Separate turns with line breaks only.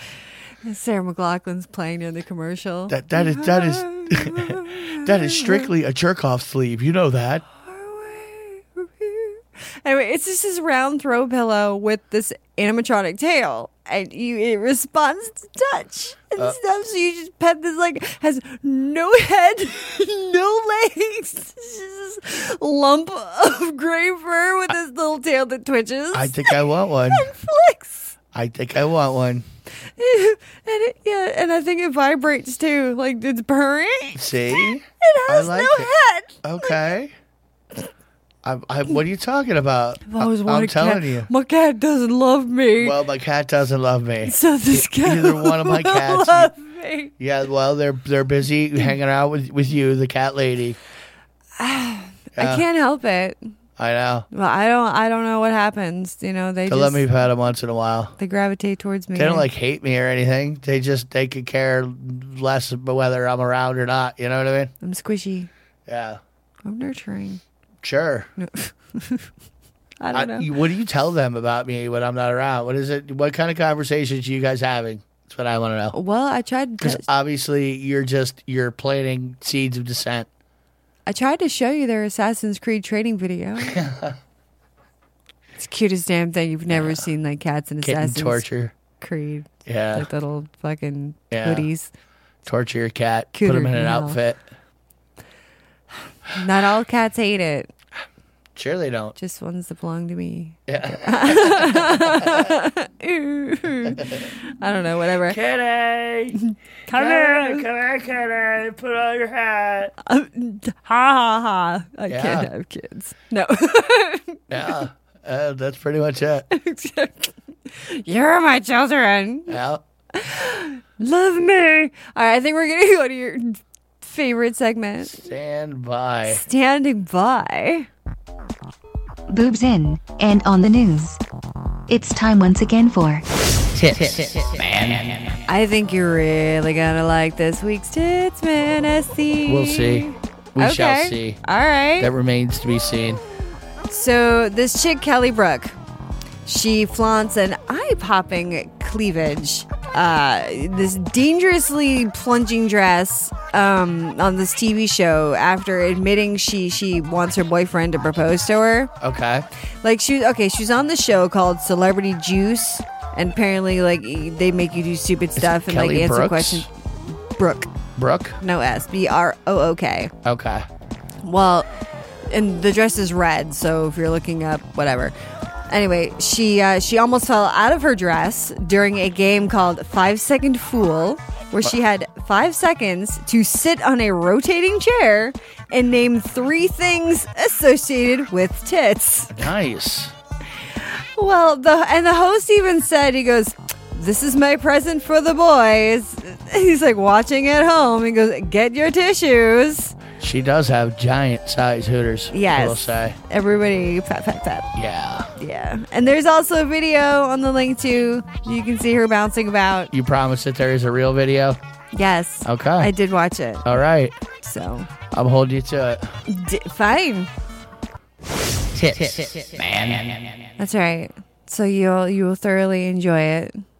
Sarah McLaughlin's playing in the commercial.
That that is that is that is strictly a jerk off sleeve. You know that.
Anyway, it's just this round throw pillow with this animatronic tail, and you it responds to touch and
Uh.
stuff. So you just pet this like has no head, no legs, it's just this lump of gray fur with this little tail that twitches
I think I want one.
and flicks.
I think I want one.
and it, yeah, and I think it vibrates too, like it's purring. It
See?
has
like
no
it.
head.
Okay. I, I, what are you talking about?
I've always
I'm
wanted a cat.
telling you.
My cat doesn't love me.
Well, my cat doesn't love me.
so this cat
either one of my
will
cats-
love me.
Yeah, well, they're they're busy hanging out with, with you, the cat lady. Uh,
I can't help it.
I know.
Well, I don't. I don't know what happens. You know, they
They
just
let me pet them once in a while.
they gravitate towards me.
They don't like hate me or anything. They just they could care less about whether I'm around or not. You know what I mean?
I'm squishy.
Yeah.
I'm nurturing.
Sure.
I
I-
don't know.
you- what do you tell them about me when I'm not around? What is it? What kind of conversations are you guys having? That's what I want to know.
well, I tried. To,
Because obviously you're just you're planting seeds of dissent.
I tried to show you their Assassin's Creed training video. it's the cutest damn thing you've never seen. Like cats in
Kitten
Assassin's
torture.
Creed.
Yeah.
Like the little fucking
Yeah.
hoodies.
torture your cat.
Cuter
put him in an
than hell.
outfit.
Not all cats hate it.
Sure they don't.
Just ones that belong to me.
Yeah.
I don't know. Whatever.
Kitty.
Come here.
here, kitty. Put on your hat.
Um, ha ha ha. I
Yeah.
can't have kids. No.
Yeah. Uh, that's pretty much it.
You're my children.
Yeah.
Love me. All right. I think we're going to go to your favorite segment
Stand by.
Standing By.
Boobs in and on the news. It's time once again for
I think you're really going to like this week's Tits Fantasy.
We'll see. We
okay.
shall see.
All right.
That remains to be seen.
So this chick Kelly Brook, she flaunts an eye-popping cleavage, uh, this dangerously plunging dress um, on this TV show. After admitting she she wants her boyfriend to propose to her,
Okay.
like she okay, she's on the show called Celebrity Juice, and apparently like they make you do stupid stuff and
Kelly
like answer
Brooks?
questions. Brooke,
Brooke.
no S, B R O O K.
Okay.
Well, and the dress is red, so if you're looking up, whatever. Anyway, she uh, she almost fell out of her dress during a game called Five Second Fool, where she had five seconds to sit on a rotating chair and name three things associated with tits.
Nice.
Well, the and the host even said he goes. This is my present for the boys. He's like watching at home. He goes, "Get your tissues."
She does have giant size hooters.
Yes.
We'll say.
Everybody, pat, pat, pat.
Yeah.
Yeah. And there's also a video on the link too. You can see her bouncing about.
You promise that there is a real video?
Yes.
Okay.
I did watch it.
All right.
So,
I'm holding you to it.
D- fine.
Tits.
That's all right. So you'll you will thoroughly enjoy it,